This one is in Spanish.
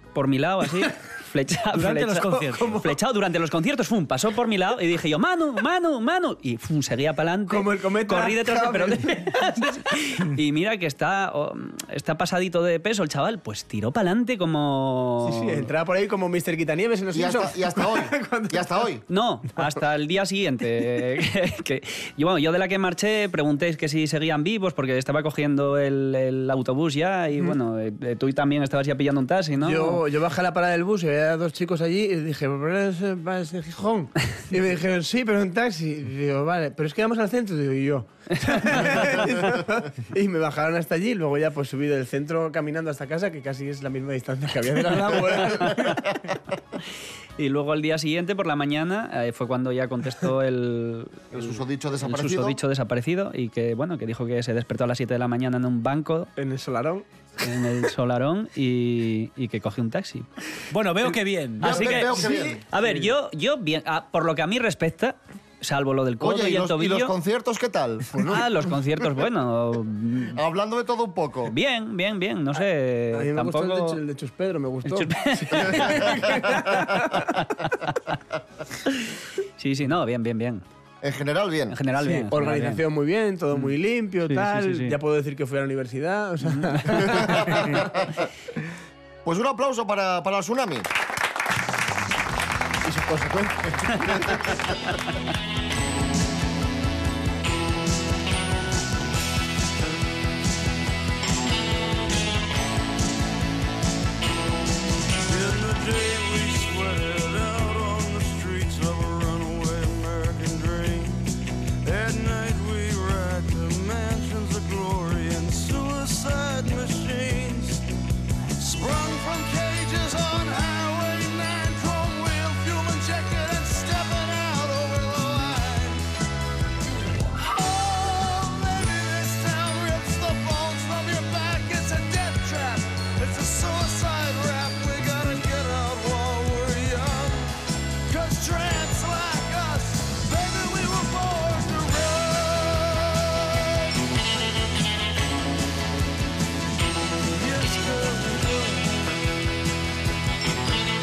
por mi lado, así, flechado. Durante los flechado- conciertos. ¿Cómo? Flechado durante los conciertos, fum, pasó por mi lado y dije yo, Manu, Manu, Manu. Y fum, seguía para adelante. Como el cometa Corrí detrás, pero. Hubble. y mira que está, oh, está pasadito de peso el chaval, pues tiró para adelante como. Sí, sí, entraba por ahí como Mr. Quitanieves en los Y hasta, Simpsons. y hasta hoy. Cuando- Y hasta hoy. No, hasta el día siguiente. que, que- yo, bueno, yo de la que marché preguntéis que si seguían vivos porque estaba cogiendo el, el autobús ya y bueno, eh, eh, tú también estabas ya pillando un taxi, ¿no? Yo, yo bajé a la parada del bus y había dos chicos allí y dije, ¿pero eres eh, vas de Gijón? Y me dijeron, sí, pero en taxi. Y digo, vale, pero es que vamos al centro. Digo, y yo. y me bajaron hasta allí. Luego ya pues subí del centro caminando hasta casa, que casi es la misma distancia que había de la lámpara. Y luego el día siguiente, por la mañana, eh, fue cuando ya contestó el... El susodicho el desaparecido. susodicho desaparecido y que, bueno, que dijo que se despertó a las 7 de la mañana en un banco, en el solarón. en el Solarón, y, y que cogió un taxi. Bueno, veo que bien. Ya Así ve- que- veo sí. bien. A ver, yo, yo bien, ah, por lo que a mí respecta, salvo lo del codo Oye, y, ¿y el los, y tobillo... los conciertos qué tal? Pues no. Ah, los conciertos, bueno. mm, Hablando de todo un poco. Bien, bien, bien. No A mí sé. me gustó el de, Tampoco. Chus- el de Chus Pedro, me gustó. El Sí, sí, no, bien, bien, bien. En general, bien. En general, Sí, bien. en general, bien. organización muy bien, todo muy limpio, Sí, sí, tal. sí, sí. Ya puedo decir que fui a la universidad. O sea, Pues un aplauso para, para el tsunami. y sus consecuencias. In the day we sweated out on the streets of a runaway American dream. At night we ride the mansions of glory and suicide machines. Sprung from cages on Highway 9, drum wheel, fuel injected and stepping out over the line. Oh, baby, this town rips the bones from your back. It's a death trap. It's a suicide rap. We gotta get out while we're young. 'Cause tramps like us, baby, we were born to run. Yes, girl, we run.